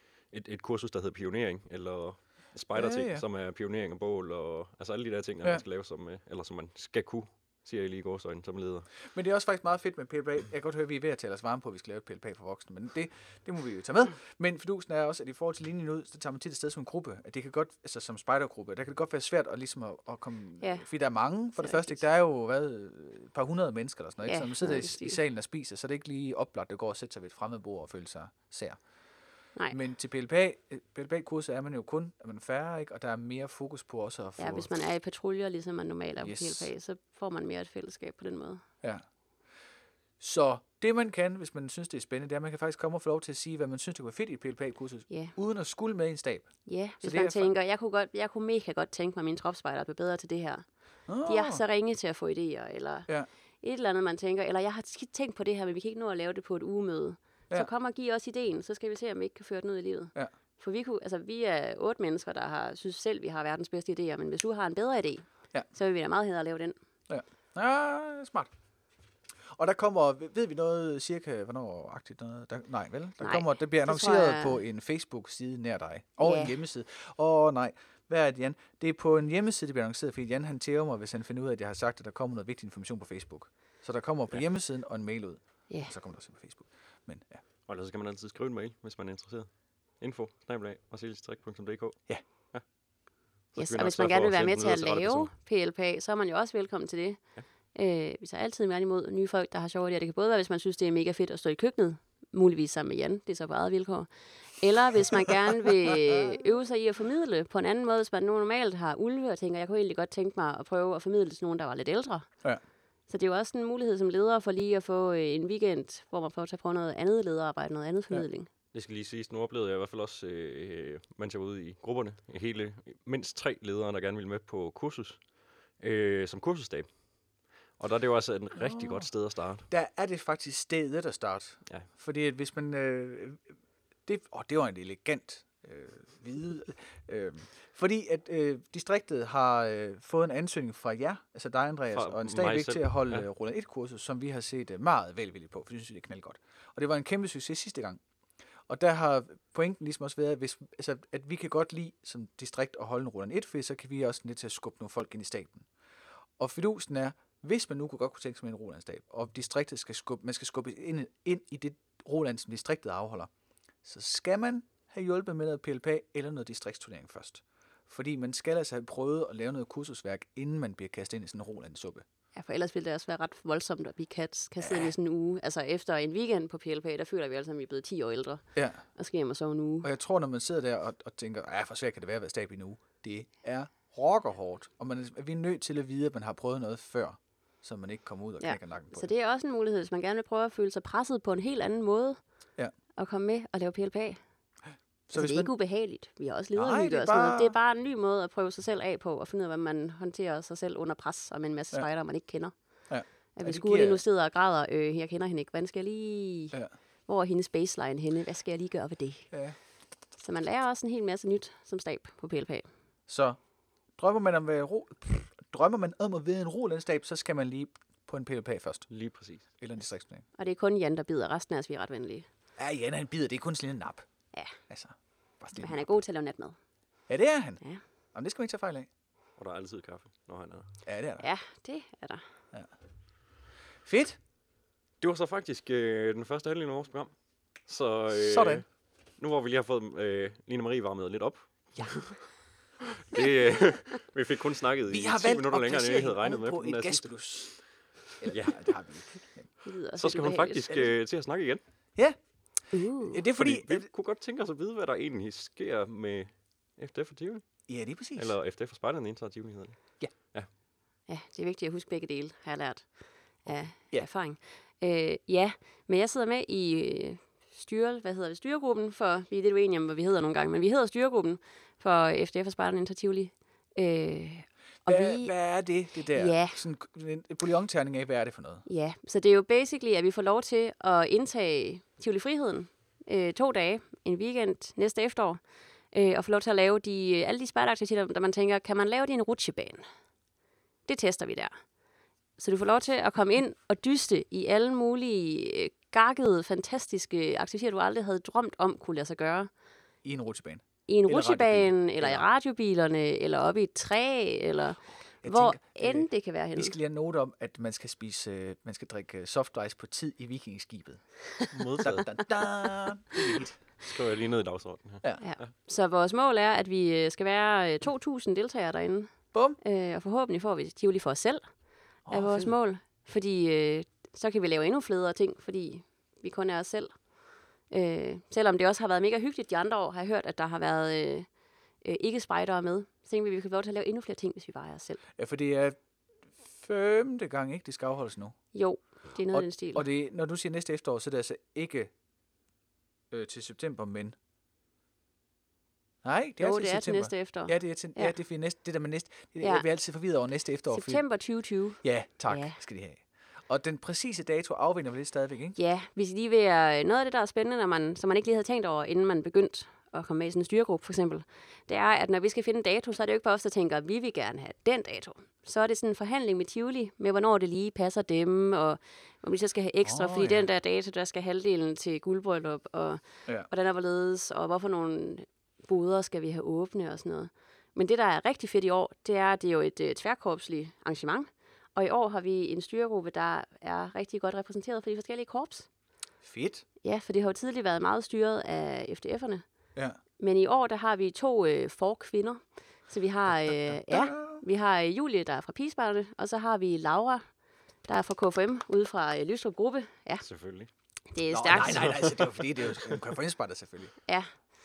et, et kursus, der hedder pionering, eller spejderting, Ja, ja, ja. ja. som er pionering og bål, og altså alle de der ting, der Ja. ja. man skal lave, som, øh, eller som man skal kunne, siger jeg lige i gårsøjne, som leder. Men det er også faktisk meget fedt med PLPA. Jeg kan godt høre, at vi er ved at tale os varme på, at vi skal lave et PLPA for voksne, men det, det må vi jo tage med. Men fidusen er også, at i forhold til linjen ud, så tager man tit et sted som en gruppe. At det kan godt, altså som spejdergruppe, der kan det godt være svært at, ligesom at, at komme... Ja. Ja. Fordi der er mange. For det Det er første, ikke? der er jo hvad, et par hundrede mennesker eller sådan noget. Ikke? Ja, Så når man sidder noget i, i i, stil. salen og spiser, så er det ikke lige oplagt at gå og sætte sig ved et fremmed bord og føle sig sær. Nej. Men til PLPA, PLPA-kurset er man jo kun, at man er færre, ikke? og der er mere fokus på også at få... Ja, hvis man er i patruljer, ligesom man normalt er på Yes. yes. PLPA, så får man mere et fællesskab på den måde. Ja. Så det, man kan, hvis man synes, det er spændende, det er, at man kan faktisk komme og få lov til at sige, hvad man synes, det kunne være fedt i et PLPA-kursus, Ja. uden at skulle med i en stab. Ja, hvis det er man for- tænker, jeg kunne, godt, jeg kunne mega godt tænke mig, at mine tropspejder blev bedre til det her. Oh. De er så ringe til at få idéer, eller Ja. ja. et eller andet, man tænker, eller jeg har skidt tænkt på det her, men vi kan ikke nå at lave det på et ugemøde. Ja. Ja. Så kom og giv os ideen, så skal vi se, om vi ikke kan føre den ud i livet. Ja. For vi, kunne, altså, vi er otte mennesker, der har, synes selv, vi har verdens bedste idéer, men hvis du har en bedre idé, Ja. ja. så vil vi da meget hellere lave den. Ah, smart. Og der kommer, ved vi noget cirka, hvornår agtigt noget? Der, nej, vel? Der Nej, kommer, der bliver det tror annonceret jeg... jeg- på en Facebook-side nær dig. Og Ja. en hjemmeside. Åh oh, nej, hvad er det, Jan? Det er på en hjemmeside, det bliver annonceret, fordi Jan han tæver mig, hvis han finder ud af, at jeg har sagt, at der kommer noget vigtig information på Facebook. Så der kommer på ja. hjemmesiden og en mail ud. Ja. Og så kommer der også på Facebook. Men ja. Og ellers så kan man altid skrive en mail, hvis man er interesseret. Info, snabelag, marcelistrik.dk. Ja. Så Yes, skal vi og nok hvis sørge man gerne for vil være sende med den til videre at rette person. lave PLP, så er man jo også velkommen til det. Ja. Øh, vi tager altid gerne imod nye folk, der har sjove idéer. Det kan både være, hvis man synes, det er mega fedt at stå i køkkenet, muligvis sammen med Jan, det er så på eget vilkår. Eller hvis man gerne vil øve sig i at formidle på en anden måde, hvis man nu normalt har ulve og tænker, jeg kunne egentlig godt tænke mig at prøve at formidle til nogen, der var lidt ældre. Ja. Så det er jo også en mulighed som leder for lige at få øh, en weekend, hvor man får til at prøve noget andet lederarbejde, noget andet formidling. Det skal lige siges, nu oplevede jeg i hvert fald også, øh, mens jeg var ude i grupperne, hele, mindst tre ledere, der gerne ville med på kursus, øh, som kursusdag. Og der er det jo altså et rigtig godt sted at starte. der er det faktisk stedet at starte. Ja. Fordi at hvis man... Øh, det, åh, det var en elegant øh, hvide. Øh, fordi at øh, distriktet har øh, fået en ansøgning fra jer, altså dig, Andreas, Fra og en mig stadigvæk selv, til at holde øh, ja. ja. Roland 1-kursus, som vi har set øh, meget velvilligt på, for det synes vi, det knaldt godt. Og det var en kæmpe succes sidste gang. Og der har pointen ligesom også været, at, hvis, altså, at vi kan godt lide som distrikt at holde en Roland 1, for så kan vi også lidt til at skubbe nogle folk ind i staben. Og fidusen er, hvis man nu kunne godt kunne tænke sig med en Rolandsdag, og distriktet skal skubbe, man skal skubbe ind, ind i det Roland, som distriktet afholder, så skal man have hjulpet med noget PLP eller noget distriktsturnering først. Fordi man skal altså have prøvet at lave noget kursusværk, inden man bliver kastet ind i sådan en Roland-suppe. Ja, for ellers ville det også være ret voldsomt, at vi kan, kan sidde i sådan en uge. Altså efter en weekend på PLP, der føler vi alle sammen, at vi er blevet 10 år ældre, Ja. og skal hjem og sove en uge. Og jeg tror, når man sidder der og, og tænker, ja, for svært kan det være at være stab i en uge. Det er rockerhårdt, og man er, vi er nødt til at vide, at man har prøvet noget før, så man ikke kommer ud og Ja, knækker nakken på Så det er også en mulighed, hvis man gerne vil prøve at føle sig presset på en helt anden måde, Ja. og komme med og lave PLP. Så altså, det er man- ikke ubehageligt. Vi har også Nej, lederhygge det er og sådan noget. bare- Det er bare en ny måde at prøve sig selv af på, og finde ud af, hvordan man håndterer sig selv under pres og med en masse Ja. ja. man ikke kender. Ja. At det hvis Gud lige giver- nu sidder og græder, øh, jeg kender hende ikke, hvordan skal jeg lige... Ja. Ja. Hvor er hendes baseline henne? Hvad skal jeg lige gøre ved det? Ja. Så man lærer også en hel masse nyt som stab på PLP. Så drømmer man om at være ro, pff, drømmer man om at være en rolandstab, så skal man lige på en PvP først. Lige præcis. Eller en distriktsplan. Og det er kun Jan, der bider. Resten af os, vi er ret venlige. Ja, Jan, han bider. Det er kun sådan en lille nap. Ja. Altså, bare Men stille. han er god til at lave natmad. Ja, det er han. Ja. Jamen, det skal man ikke tage fejl af. Og der er altid kaffe, når han er der. Ja, det er der. Ja, det er der. Fedt. Det var så faktisk øh, den første halvdel af vores program. Så, øh, Sådan. Nu hvor vi lige har fået øh, Line Marie varmet lidt op. Ja. det, øh, vi fik kun snakket i 10 minutter længere, end vi havde regnet med. på på den et der sidste. gasplus. Eller, Ja. ja. det har vi ikke. Det lyder også Så lidt skal hun ubehageligt. faktisk øh, til at snakke igen. Ja, Uh. ja, det er fordi... Fordi, vi kunne godt tænke os at vide, hvad der egentlig sker med FDF for Tivoli. Ja, det er præcis. Eller... Eller FDF for Spejderne indtager Tivoli, hedder det. Ja, det er vigtigt at huske begge dele, har jeg lært af Ja. ja. erfaring. Øh, ja, men jeg sidder med i øh, styre, hvad hedder det, styregruppen for, vi er lidt uenige om, hvad vi hedder nogle gange, men vi hedder styregruppen for FDF og Spartan Inter Tivoli. Øh, og Hvad, vi, hvad er det, det der? Ja. Sådan en bouillonterning af, hvad er det for noget? ja, så det er jo basically, at vi får lov til at indtage Tivoli Friheden øh, to dage, en weekend næste efterår, øh, og få lov til at lave de, øh, alle de spejderaktiviteter, der man tænker, kan man lave det i en rutsjebane? Det tester vi der. Så du får lov til at komme ind og dyste i alle mulige øh, gakkede, fantastiske aktiviteter, du aldrig havde drømt om kunne lade sig gøre. I en rutsjebane. I en Eller rutsjebane, radiobil. eller i Ja. radiobilerne, eller oppe i et træ, eller Jeg hvor tænker, øh, end det kan være henne. Vi skal lige have note om, at man skal spise, øh, man skal drikke øh, soft ice på tid i vikingskibet. Da, Modtaget. da, da. Det er vigtigt. Skriver jeg lige ned i dagsordenen her. Ja. Så vores mål er, at vi øh, skal være øh, 2.000 deltagere derinde. Bum. Øh, og forhåbentlig får vi Tivoli for os selv, oh, er Åh, vores fedt. mål. Fordi øh, så kan vi lave endnu fledere ting, fordi vi kun er os selv. Øh, selvom det også har været mega hyggeligt de andre år, har jeg hørt, at der har været øh, øh, ikke spejdere med. Så tænkte vi, at vi kan få lov til at lave endnu flere ting, hvis vi bare er os selv. Ja, for det er femte gang, ikke? Det skal afholdes nu. Jo, det er noget af den stil. Og det, når du siger næste efterår, så er det altså ikke øh, til september, men... Nej, det er jo, til det er til september. næste efterår. Ja, det er til, ja. Ja. det er for næste, det der med næste, det, Ja. ja. vi er altid forvirret over næste efterår. fordi- September 2020. Ja, tak ja. Ja. skal de have. Og den præcise dato afvinder vi lidt stadigvæk, ikke? Ja, vi skal lige være noget af det, der er spændende, når man, som man ikke lige havde tænkt over, inden man begyndte at komme med i sådan en styregruppe, for eksempel, det er, at når vi skal finde en dato, så er det jo ikke bare os, der tænker, at vi vil gerne have den dato. Så er det sådan en forhandling med Tivoli, med hvornår det lige passer dem, og om de så skal have ekstra, Åh, oh, fordi ja. den der dato, der skal halvdelen til guldbryllup, og Ja. hvordan er hvorledes, og hvorfor nogle boder skal vi have åbne og sådan noget. Men det, der er rigtig fedt i år, det er, at det er jo et øh, tværkorpsligt arrangement, og i år har vi en styregruppe, der er rigtig godt repræsenteret for de forskellige korps. Fedt. Ja, for det har jo tidligere været meget styret af FDF'erne. Ja. Men i år, der har vi to øh, forkvinder. Så vi har, øh, ja, vi har øh, Julie, der er fra Pigesparterne, og så har vi Laura, der er fra KFM, ude fra øh, Lystrup Gruppe. Ja, Selvfølgelig. det er Nå, stærkt. nej, nej, nej, så det er jo fordi, det er jo en konferencepartner selvfølgelig. Ja,